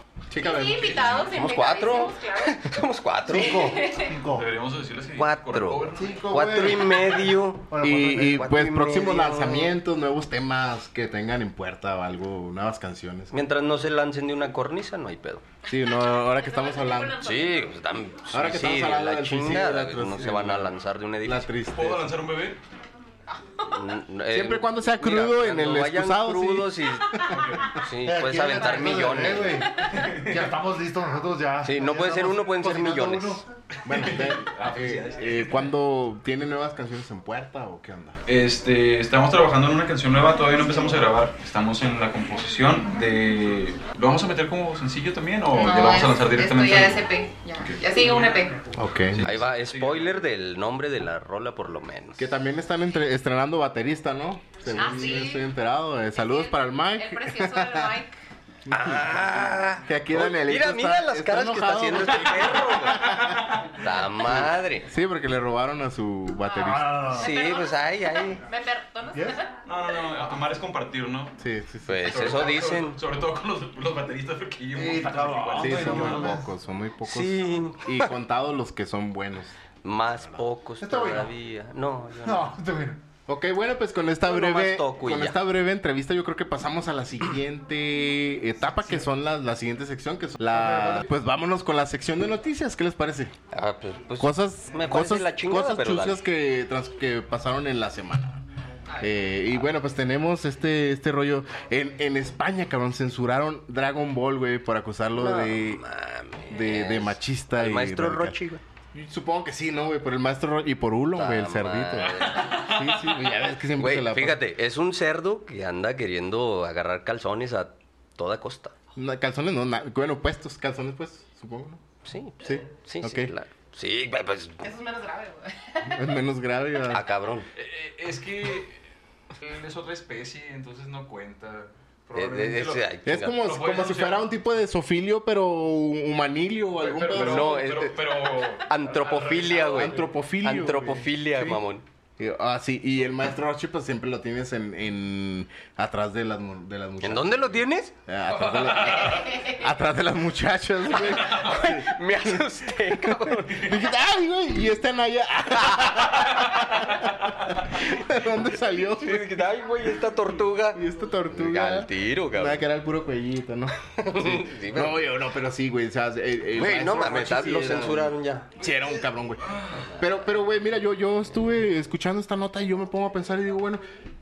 Chica, Sí, invitados, Somos cuatro. invitadísimos, claro. Somos cuatro. Cinco. Cinco. Deberíamos decirles que... Cuatro. Cinco, Cuatro güey. y medio. Bueno, cuatro Y, y, eh, Cuatro pues y próximos medio. lanzamientos, nuevos temas que tengan en puerta o algo, nuevas canciones. Mientras no se lancen de una cornisa, no hay pedo. Sí, no, ahora que Eso va estamos a ser con hablando. nosotros. Sí, pues, tam- Ahora que sí, estamos hablando la del suicidio, chingada, la no tras- se van a lanzar de un La edificio. ¿Puedo tristeza. lanzar un bebé? N- eh, Siempre y cuando sea crudo en cuando el vayan excusado, sí. crudos y sí, Eh, puedes ¿quién aventar está hablando de millones. bebé, ¿eh, güey? Ya estamos listos nosotros ya. Sí, no Ya puede ser estamos uno, pueden ser cocinando millones. uno. Bueno, de- eh, eh, ¿cuándo tiene nuevas canciones en puerta o qué onda? Este, estamos trabajando en una canción nueva, todavía no empezamos a grabar. Estamos en la composición de... ¿Lo vamos a meter como sencillo también o ya lo vamos a es- lanzar directamente? Esto ya es al- EP, ya, ya sigue un E EP. Ok. Ahí va, spoiler del nombre de la rola por lo menos. Que también están entre- estrenando baterista, ¿no? Según Ah, sí. estoy enterado. Eh, saludos para el Mike. El precioso del Mike. Ah, Que aquí oh, Danielito Mira, está- mira las está caras que está enojado. haciendo este perro. La madre. Sí, porque le robaron a su baterista. Ah, Sí, pues ay, ay. ¿Me perdonas? ¿Yes? No, no, no, a tomar es compartir, ¿no? Sí, sí, sí. Pues Sobre eso todo- dicen. Sobre todo con los, los bateristas, porque yo Sí, cabrón. Sí, Hombre, son no muy mames. pocos, son muy pocos. Sí. Y contados los que son buenos. Más pocos Está bueno. todavía. No, yo no. No, te mira. Ok, bueno, pues con esta Yo nomás breve toco y con ya. esta breve entrevista yo creo que pasamos a la siguiente etapa que son las la siguiente sección que son la pues vámonos con la sección de noticias, ¿qué les parece? Ah, pues, pues, Cosas me parece cosas la chingada, cosas pero dale. chuscas que trans- que pasaron en la semana. Eh, y bueno, pues tenemos este este rollo en, en España, cabrón, censuraron Dragon Ball, güey, por acusarlo No de mames. de- de machista El y maestro radical. Rochi, güey. Supongo que sí, ¿no, güey? Por el maestro Ro- y por Ulo, güey, el Ta cerdito. Sí, sí, güey, ya ves que siempre se Güey, la pasa. fíjate, es un cerdo que anda queriendo agarrar calzones a toda costa. No, calzones no, na- bueno, puestos, calzones pues, supongo, ¿no? Sí. Sí, Sí, ok. sí, claro. Sí, güey, pues, Eso es menos grave, güey. Es menos grave. ¿verdad? a cabrón. Eh, Eh, Es que él es otra especie, entonces no cuenta. Eh, eh, Probablemente Es lo- ay, Es chinga. como, Lo voy a como si denunciar. fuera un tipo de sofilio, pero humanilio o algún Pero- pedo pero- así. No, pero- este- pero- Antropofilia, güey. Antropofilio, güey. Antropofilia, Sí. mamón. Y- Ah, sí, y el maestro Archie pues siempre lo tienes en, en atrás de las, mu- de las muchachas. ¿En dónde lo tienes? Ah, Atrás de, las- atrás de las muchachas, güey. Me asusté, cabrón. Dije, ay, güey, y esta Naya. ¿De dónde salió? Sí, güey? dije, Ay, güey, esta tortuga. Y esta tortuga. Al tiro, cabrón. Nada, que era el puro cuellito, ¿no? Sí, pero- no, yo no, pero sí, güey. O sea, el- el Güey, maestro no mames, ah, Rochi sí lo era- censuraron ya. Sí, era un cabrón, güey. Pero, pero, güey, mira, yo, yo estuve escuchando esta nota y yo me pongo a pensar y digo, bueno,